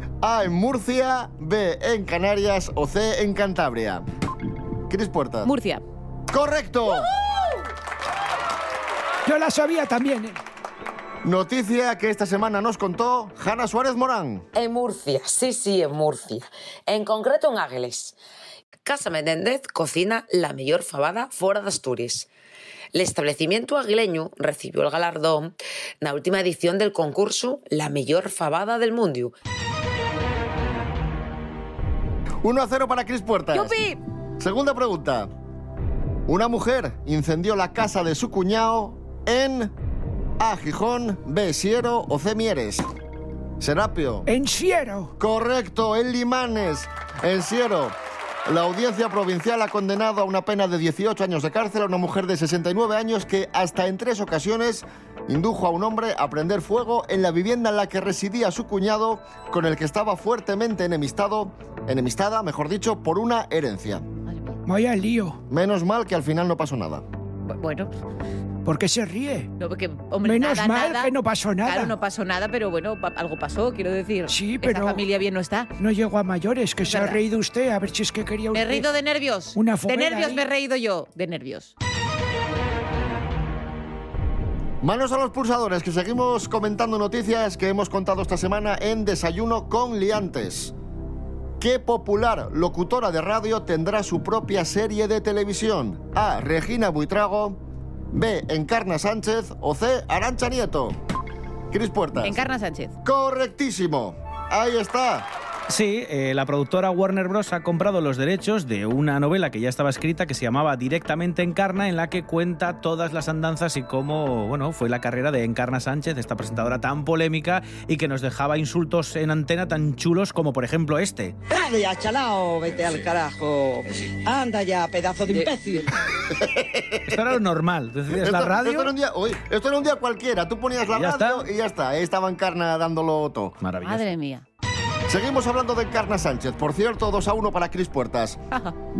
A en Murcia, B en Canarias o C en Cantabria. Cris Puerta. Murcia. ¡Correcto! Yo la sabía también. ¿eh? Noticia que esta semana nos contó Jana Suárez Morán. En Murcia, sí, sí, en Murcia. En concreto en Águiles. Casa Menéndez cocina la mejor fabada fora de Asturias. El establecimiento aguileño recibió el galardón en la última edición del concurso La mejor fabada del mundo. 1 a 0 para Cris Puertas. ¡Yupi! Segunda pregunta. Una mujer incendió la casa de su cuñado en A. Gijón, B. Siero o C. Mieres. Serapio. En Siero. Correcto, en Limanes, en Siero. La audiencia provincial ha condenado a una pena de 18 años de cárcel a una mujer de 69 años que hasta en tres ocasiones indujo a un hombre a prender fuego en la vivienda en la que residía su cuñado, con el que estaba fuertemente enemistado, enemistada, mejor dicho, por una herencia. Vaya lío. Menos mal que al final no pasó nada. Bu- Bueno, ¿Por qué se ríe? no, porque, hombre, Menos nada, mal nada. que no pasó nada. Claro, no pasó nada, pero bueno, pa- algo pasó, quiero decir. Sí, Esa pero- familia bien no está. No llegó a mayores, que se ha verdad. reído usted. A ver si es que quería Me he usted. reído de nervios. Una de foguera nervios ahí. me he reído yo. De nervios. Manos a los pulsadores, que seguimos comentando noticias que hemos contado esta semana en Desayuno con Liantes. ¿Qué popular locutora de radio tendrá su propia serie de televisión? A. Regina Buitrago. B. Encarna Sánchez. O C. Arancha Nieto. Cris Puertas. Encarna Sánchez. Correctísimo. Ahí está. Sí, eh, la productora Warner Bros. ha comprado los derechos de una novela que ya estaba escrita que se llamaba Directamente Encarna, en la que cuenta todas las andanzas y cómo bueno, fue la carrera de Encarna Sánchez, esta presentadora tan polémica y que nos dejaba insultos en antena tan chulos como por ejemplo este. Anda ya, chalao, vete al carajo. Anda ya, pedazo de imbécil. Esto era lo normal. Decías la Esto- Esto radio. era, un día, uy, esto era un día cualquiera. Tú ponías la Y ya radio está. y ya está. Ahí estaba Encarna dándolo todo. Maravilloso. Madre mía. Seguimos hablando de Encarna Sánchez. Por cierto, 2 a 1 para Cris Puertas.